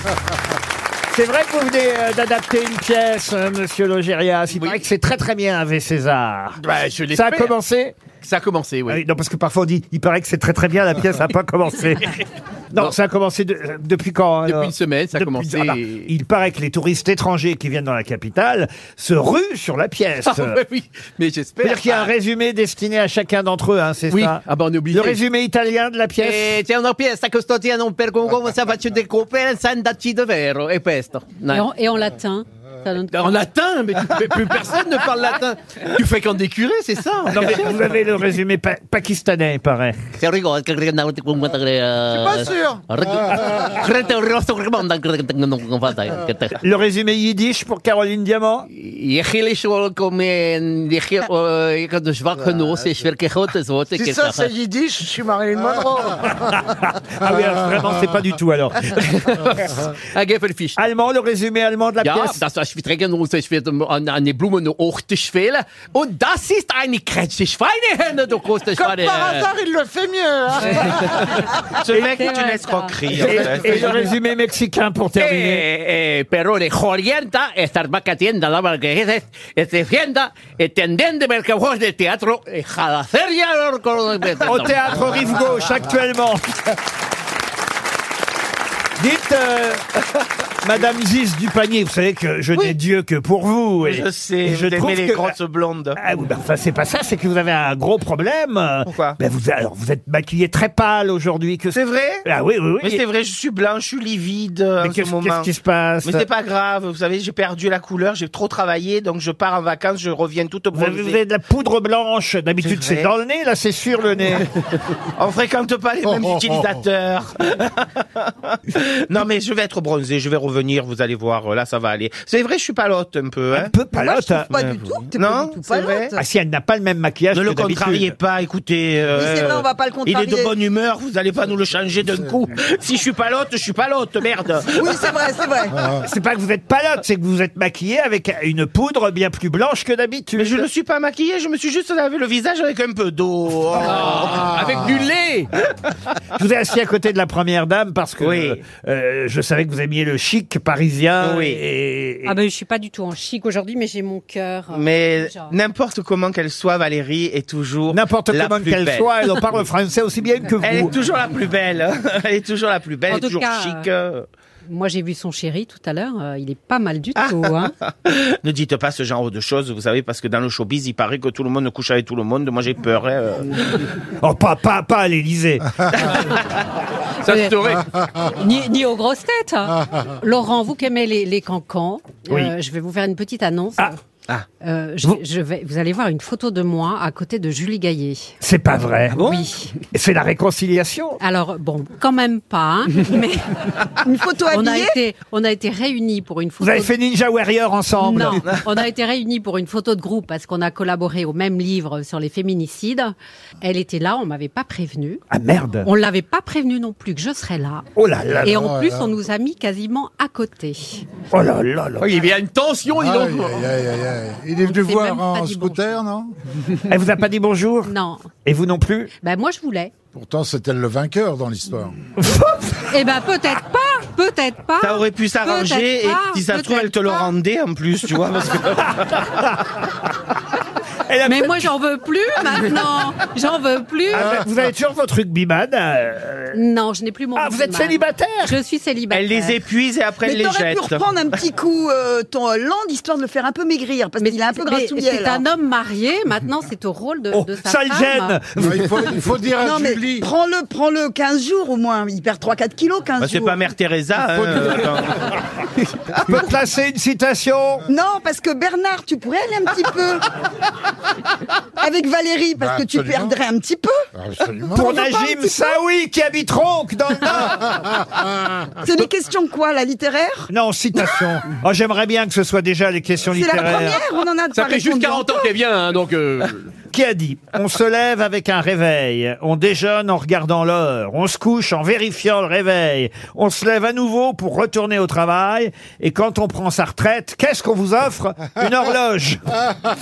C'est vrai que vous venez euh, d'adapter une pièce, euh, monsieur Logérias. Il paraît que c'est très très bien avec César. Bah, je Ça a l'espère. commencé Ça a commencé, oui. Ah oui, Non, parce que parfois on dit, il paraît que c'est très très bien, la pièce n'a pas commencé. Non, Non. ça a commencé de- euh, depuis quand alors Depuis une semaine, ça a Depuis- commencé. Alors, bah, Il paraît que les touristes étrangers qui viennent dans la capitale se ruent sur la pièce. Ah, bah oui, mais j'espère. C'est-à-dire qu'il y a un Ah, résumé destiné à chacun d'entre eux, hein, c'est Oui, ça ah bah on est obligé. Le résumé italien de la pièce Eh, c'è una pièce che sto tirando per qualcosa faccio del copere senza ci davvero e questo. Et No. en, et en latin. ça donne- En latin, mais, mais plus personne ne parle latin. Tu fais qu'en des curés, c'est ça Non, mais vous avez le résumé pa- pakistanais, il paraît. C'est rigolo. Je suis pas sûr. Euh, Ah. Le résumé yiddish pour Caroline Diamant Je gilles wel comme euh, je gilles je heb een zwakke neus, Ah. ik werk goed en zo. Si ça c'est Yiddish, je suis Marilyn Monroe. Ah oui, alors vraiment, c'est pas du tout alors. Ah, gefelfisch. Allemand, le résumé allemand de la Ja, pièce das ist verträgen uns, ich werde an eine Blumen auch zu spielen. Und das ist eine Kretze Schweinehände, du große Comme par Schweine. hasard, il le fait mieux. hein. Ce mec C'est est une vrai, escroquerie. et, en fait. et le résumé mexicain pour terminer. Eh, eh, pero de jorienta, estas vaca tienda, la marquesa, este tienda, tendente, porque vos de teatro, jalaceria, Au théâtre Rive Gauche, actuellement. Dites, euh, Madame Ziz du panier, vous savez que je n'ai Dieu que pour vous. et- Je sais, et je trouve t'aimais les que- grosses blondes. Ah oui, bah, enfin, c'est pas ça, c'est que vous avez un gros problème. Euh, Pourquoi ben, vous, Alors, vous êtes maquillé très pâle aujourd'hui. Que... C'est vrai Ah oui, oui, oui. Mais c'est vrai, je suis blanc, je suis livide euh, Mais en ce qu'est-ce moment. qu'est-ce qui se passe Mais c'est pas grave, vous savez, j'ai perdu la couleur, j'ai trop travaillé, donc je pars en vacances, je reviens tout vous avez, vous bronzée. avez de la poudre blanche. D'habitude, C'est c'est vrai. dans le nez. Là, c'est sur le nez. On fréquente pas les mêmes oh, oh. utilisateurs. non mais je vais être bronzé, je vais revenir, vous allez voir, là ça va aller. C'est vrai, je suis palote un peu. Hein Un peu palote. hein. Pas du tout, t'es Non, pas du tout c'est vrai. palote. Ah si, elle n'a pas le même maquillage ne le que d'habitude. contrariez pas, écoutez. euh, Oui, c'est vrai, on va pas le Il est contrarier. de bonne humeur, vous allez pas nous le changer d'un coup. Si je suis pas l'autre, je suis pas l'autre, merde. Oui, c'est vrai, c'est vrai. C'est pas que vous êtes palote, c'est que vous êtes maquillé avec une poudre bien plus blanche que d'habitude. Mais je ne suis pas maquillée, je me suis juste lavé le visage avec un peu d'eau. Oh. Ah, Ah. Avec du lait. Je vous ai assis à côté de la première dame parce que Oui. euh, euh, je savais que vous aimiez le chic parisien. Oui. Et, et- Ah ben, je suis pas du tout en chic aujourd'hui, mais j'ai mon cœur. Mais Ah, Déjà. n'importe comment qu'elle soit, Valérie est toujours N'importe la comment plus qu'elle belle. soit, elle en parle français aussi bien que vous. Elle est toujours la plus belle. Elle est toujours la plus belle, En elle est tout toujours cas, euh, chic. Moi, j'ai vu son chéri tout à l'heure. euh, il est pas mal du tout. hein. Ne dites pas ce genre de choses, vous savez, parce que dans le showbiz, il paraît que tout le monde couche avec tout le monde. Moi, j'ai peur. hein, euh. Oh, pas, pas, pas à l'Élysée. Ça se saurait. ni, ni aux grosses têtes. hein. Laurent, vous qui aimez les, les cancans, euh, Oui. je vais vous faire une petite annonce. Ah. Ah. Euh, je, Vous- je vais, vous allez voir une photo de moi à côté de Julie Gaillet. C'est pas vrai. Ah Oui. C'est la réconciliation. Alors bon, quand même pas. hein, mais Une photo on a habillée été, on a été réunis pour une photo. Vous avez fait Ninja Warrior ensemble. Non, on a été réunis pour une photo de groupe parce qu'on a collaboré au même livre sur les féminicides. Elle était là, on m'avait pas prévenue. Ah merde. On l'avait pas prévenue non plus que je serais là. Oh là là. Et là. en euh, plus, on nous a mis quasiment à côté. Oh là là là. Il y a une tension, Oh, dis Aïe, donc. aïe, aïe, aïe, aïe. Ouais. Il est On venu ne s'est même voir pas en dit bonjour. scooter, non Elle vous a pas dit bonjour Non. Et vous non plus Ben moi je voulais. Pourtant, c'était le vainqueur dans l'histoire. Eh ben peut-être pas, peut-être pas. Ça aurait pu s'arranger Ah, Peut-être et pas, si ça se trouve, elle te le peut-être pas. rendait en plus, tu vois. Parce que... Elle a- Mais moi j'en veux plus maintenant. J'en veux plus. Ah, Vous avez toujours votre rugbyman euh, Non, je n'ai plus mon. Ah, vous êtes Walkman. célibataire Je suis célibataire. Elle les épuise et après Mais elle les t'aurais jette. pu reprendre un petit coup euh, ton Hollande, histoire de le faire un peu maigrir, parce qu'il a un peu mais grassouillet, C'est là. un homme marié. Maintenant c'est au rôle de, oh, de sa Ça le femme. gêne Non, il, faut, il faut dire à Non, mais Julie. prends-le, prends-le 15 jours au moins. Il perd 3-4 kilos 15 Bah, c'est jours. pas Mère Teresa. hein, euh, attends. Je peux placer une citation Non, parce que Bernard, tu pourrais aller un petit peu avec Valérie, parce Bah, que tu absolument. perdrais un petit peu. Absolument. pour en parle un Najim petit Saoui qui habite Ronc dans le Nord. C'est des questions quoi, la littéraire Non, citation. Oh, J'aimerais bien que ce soit déjà les questions C'est la littéraires. première, on en a Ça pas fait juste répondu 40 ans que t'es bien, hein, donc... euh, Qui a dit On se lève avec un réveil, on déjeune en regardant l'heure, on se couche en vérifiant le réveil, on se lève à nouveau pour retourner au travail, et quand on prend sa retraite, qu'est-ce qu'on vous offre Une horloge